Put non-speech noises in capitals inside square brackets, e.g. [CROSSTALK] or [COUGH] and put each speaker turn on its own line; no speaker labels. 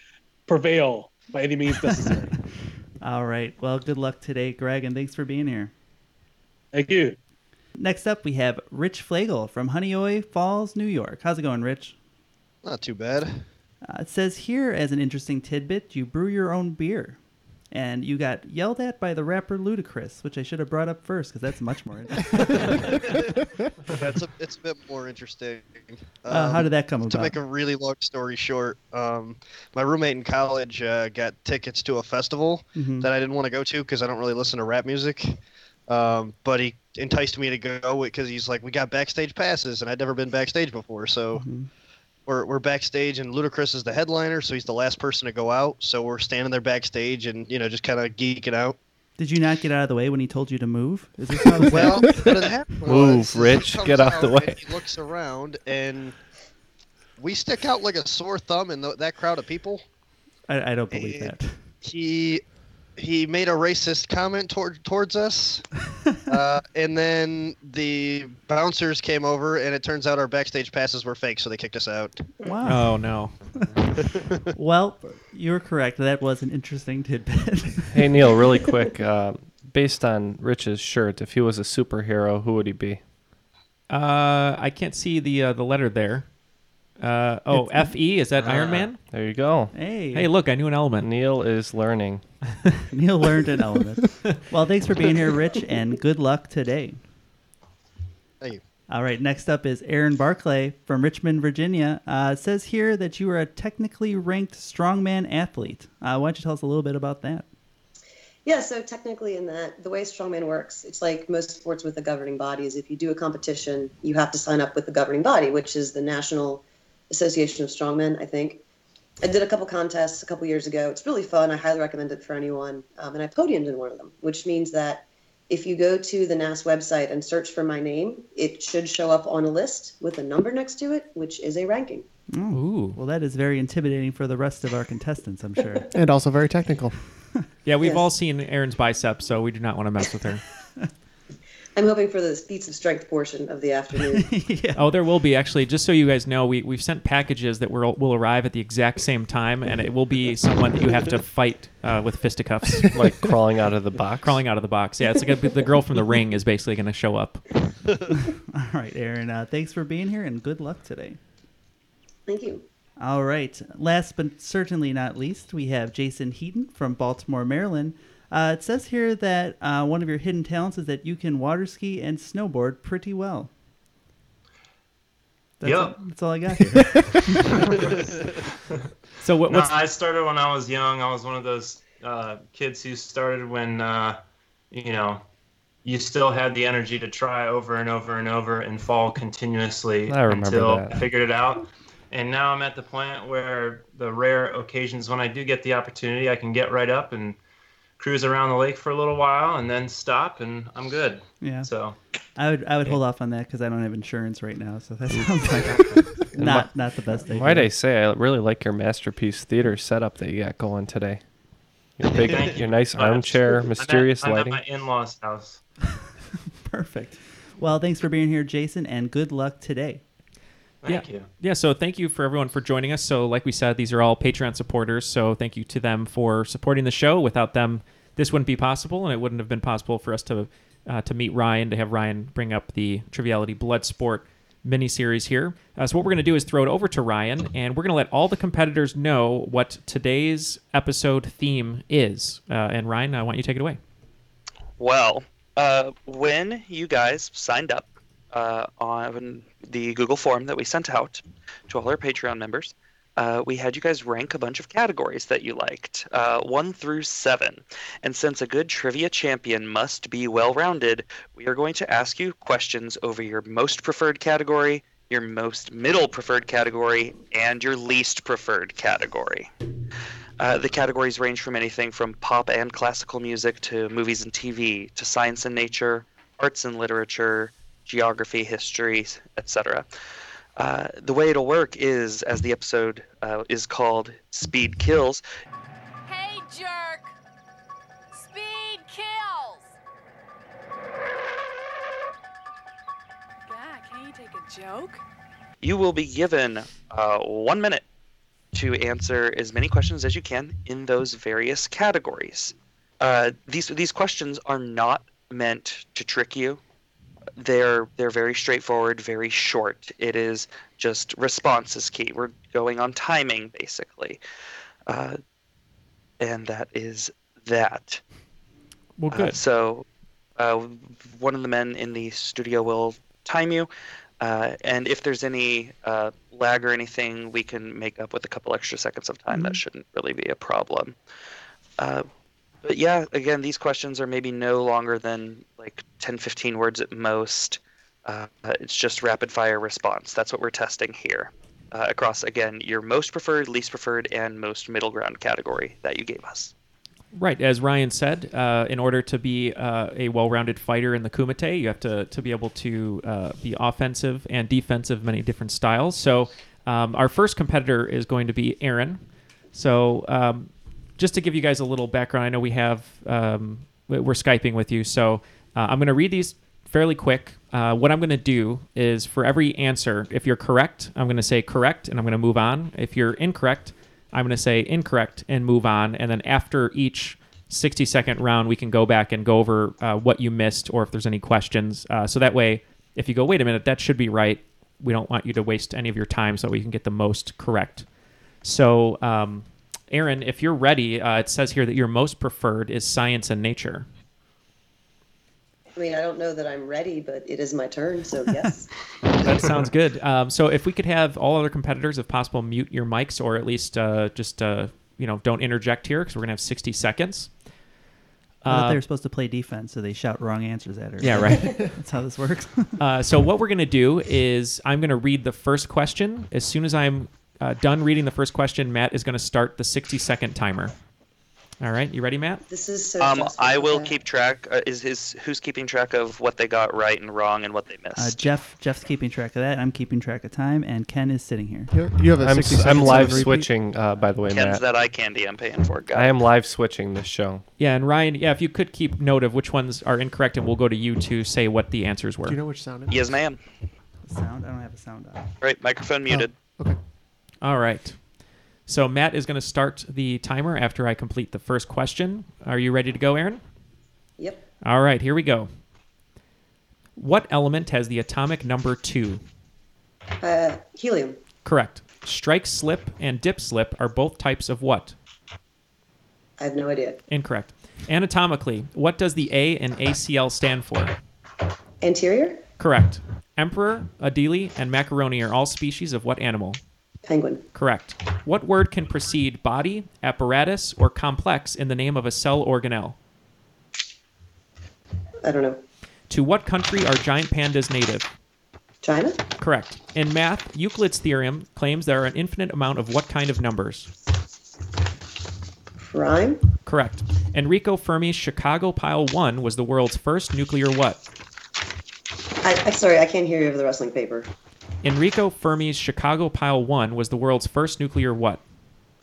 prevail by any means
[LAUGHS]
necessary.
All right. Well, good luck today, Greg, and thanks for being here.
Thank you.
Next up, we have Rich Flagel from Honeyoy Falls, New York. How's it going, Rich?
Not too bad.
Uh, it says here as an interesting tidbit, you brew your own beer, and you got yelled at by the rapper Ludacris, which I should have brought up first because that's much
[LAUGHS]
more. interesting.
It's a, it's a bit more interesting.
Uh, how
Um,
did that come
to
about?
make a really long story short, um, my roommate in college uh, got tickets to a festival
Mhm.
that I didn't want to go to because I don't really listen to rap music. Um, but he enticed me to go because he's like, "We got backstage passes," and I'd never been backstage before. So
Mm-hmm.
we're we're backstage, and Ludacris is the headliner, so he's the last person to go out. So we're standing there backstage, and you know, just kind of geeking out.
[LAUGHS] Did you not get out of the way when he told you to move? Is this how this
Well,
[LAUGHS] happened?
what had happened
Move,
was, is he
Rich,
comes
get out the way.
and He looks around, and we stick out like a sore thumb in tho- that crowd of people.
I, I don't believe that.
He he made a racist comment toward, towards us, uh, and then the bouncers came over, and it turns out our backstage passes were fake, so they kicked us out.
Wow.
Oh no.
well, you're correct. That was an interesting tidbit. [LAUGHS]
Hey Neil, really quick, uh, based on Rich's shirt, if he was a superhero, who would he be?
Uh, I can't see the uh, the letter there. Uh, oh,
It's- Ah, Uh,
Fe is that Iron Man?
There you go.
Hey.
Hey, look, I knew an element.
Neil is learning.
Neil learned an element. Well, thanks for being here, Rich, and good luck today.
Thank you.
All right, next up is Aaron Barclay from Richmond, Virginia. Uh, it says here that you are a technically ranked strongman athlete. Uh, why don't you tell us a little bit about that?
Yeah, so technically, in that, the way strongman works, it's like most sports with a governing body is if you do a competition, you have to sign up with the governing body, which is the National Association of Strongmen, I think. I did a couple contests a couple years ago. It's really fun. I highly recommend it for anyone. Um, and I podiumed in one of them, which means that if you go to the NAS website and search for my name, it should show up on a list with a number next to it, which is a ranking.
Ooh.
Mm. Well, that is very intimidating for the rest of our contestants, I'm sure. [LAUGHS]
and also very technical.
Yeah, we've all seen Aaron's biceps, so we do not want to mess with her.
I'm hoping for the feats of strength portion of the afternoon.
Oh, there will be actually. Just so you guys know, we we've sent packages that will will arrive at the exact same time, and it will be someone that you have to fight uh, with fisticuffs,
like crawling out of the box.
Crawling out of the box. Yeah, it's like a, the girl from the ring is basically going to show up.
All right, Aaron, uh, thanks for being here and good luck today.
Thank you.
All right. Last but certainly not least, we have Jason Heaton from Baltimore, Maryland. Uh, it says here that uh, one of your hidden talents is that you can water ski and snowboard pretty well. That's
Yep.
all- that's all I got here. So what-
No,
what's-
I started when I was young. I was one of those uh, kids who started when, uh, you know, you still had the energy to try over and over and over and fall continuously
I remember
until
that.
I figured it out. And now I'm at the point where the rare occasions when I do get the opportunity, I can get right up and cruise around the lake for a little while and then stop, and I'm good.
Yeah.
So.
I would I would hold off on that because I don't have insurance right now, so that sounds like [LAUGHS] not not the best
Might I
idea.
say, I really like your masterpiece theater setup that you got going today. Your big,
Thank you
your nice
very much.
armchair,
I'm at-
mysterious
I'm at
lighting.
my in-laws' house.
Perfect. Well, thanks for being here, Jason, and good luck today.
Thank
yeah.
you.
Yeah, so thank you for everyone for joining us. So, like we said, these are all Patreon supporters. So, thank you to them for supporting the show. Without them, this wouldn't be possible, and it wouldn't have been possible for us to uh, to meet Ryan to have Ryan bring up the Triviality Bloodsport miniseries here. Uh, so, what we're going to do is throw it over to Ryan, and we're going to let all the competitors know what today's episode theme is. Uh, and Ryan, I want you to take it away.
Well, uh, when you guys signed up uh, on the Google form that we sent out to all our Patreon members, uh, we had you guys rank a bunch of categories that you liked, uh, one through seven. And since a good trivia champion must be well rounded, we are going to ask you questions over your most preferred category, your most middle preferred category, and your least preferred category. Uh, the categories range from anything from pop and classical music to movies and TV to science and nature, arts and literature, geography, history, etc. Uh, the way it'll work is, as the episode uh, is called Speed Kills,
Hey, jerk! Speed kills! God, can't you take a joke?
you will be given uh, one minute to answer as many questions as you can in those various categories. Uh, these these questions are not meant to trick you. They're they're very straightforward, very short. It is just response is key. We're going on timing basically, uh, and that is that.
Well,
Uh,
good.
so, uh, one of the men in the studio will time you, uh, and if there's any uh, lag or anything, we can make up with a couple extra seconds of time.
Mm-hmm.
That shouldn't really be a problem. Uh, but yeah, again, these questions are maybe no longer than like 10, 15 words at most. Uh, it's just rapid fire response. That's what we're testing here. Uh, across again your most preferred, least preferred, and most middle ground category that you gave us.
Right, as Ryan said, uh, in order to be uh, a well-rounded fighter in the kumite, you have to to be able to uh, be offensive and defensive, many different styles. So, um, our first competitor is going to be Aaron. So, um, just to give you guys a little background, I know we have um, we- we're skyping with you, so Uh, I'm going to read these fairly quick. Uh, what I'm going to do is for every answer, if you're correct, I'm going to say correct and I'm going to move on. If you're incorrect, I'm going to say incorrect and move on. And then after each 60 second round, we can go back and go over uh, what you missed or if there's any questions. Uh, so that way, if you go, wait a minute, that should be right, we don't want you to waste any of your time so that we can get the most correct. So, um, Aaron, if you're ready, uh, it says here that your most preferred is science and nature.
I mean, I don't know that I'm ready, but it is my turn, so yes.
That sounds good. Um, so if we could have all other competitors, if possible, mute your mics or at least uh, just uh, you know don't interject here because we're gonna have 60 seconds.
I thought
Uh,
they were [LAUGHS] supposed to play defense, so they shout wrong answers at her.
Yeah, right.
[LAUGHS] That's how this works.
[LAUGHS] uh, so what we're going to do is I'm going to read the first question. As soon as I'm uh, done reading the first question, Matt is going to start the 60 second timer. All right, you ready, Matt?
This is so.
Um,
stressful.
I will keep track. Uh, is is who's keeping track of what they got right and wrong and what they missed?
Uh, Jeff, Jeff's keeping track of that. I'm keeping track of time, and Ken is sitting here.
You have a I'm 60 s- I'm seconds live of repeat. switching, uh, by the way,
Ken's that eye candy I'm paying for. Got
I am live switching this show.
Yeah, and Ryan, yeah, if you could keep note of which ones are incorrect, and we'll go to you to say what the answers were.
Do you know which sound it is?
Yes, ma'am.
Sound? I don't have a sound on.
Right,
Oh.
microphone muted.
All right. So Matt is going to start the timer after I complete the first question. Are you ready to go, Aaron?
Yep.
All right, here we go. What element has the atomic number two?
Uh, helium.
Correct. Strike slip and dip slip are both types of what?
I have no idea.
Incorrect. Anatomically, what does the A in ACL stand for?
Anterior.
Correct. Emperor, adelie, and macaroni are all species of what animal?
Penguin.
Correct. What word can precede body, apparatus, or complex in the name of a cell organelle?
I don't know.
To what country are giant pandas native?
China.
Correct. In math, Euclid's theorem claims there are an infinite amount of what kind of numbers?
Prime.
Correct. Enrico Fermi's Chicago Pile 1 was the world's first nuclear what?
I, I'm sorry, I can't hear you over the wrestling paper.
Enrico Fermi's Chicago Pile 1 was the world's first nuclear what?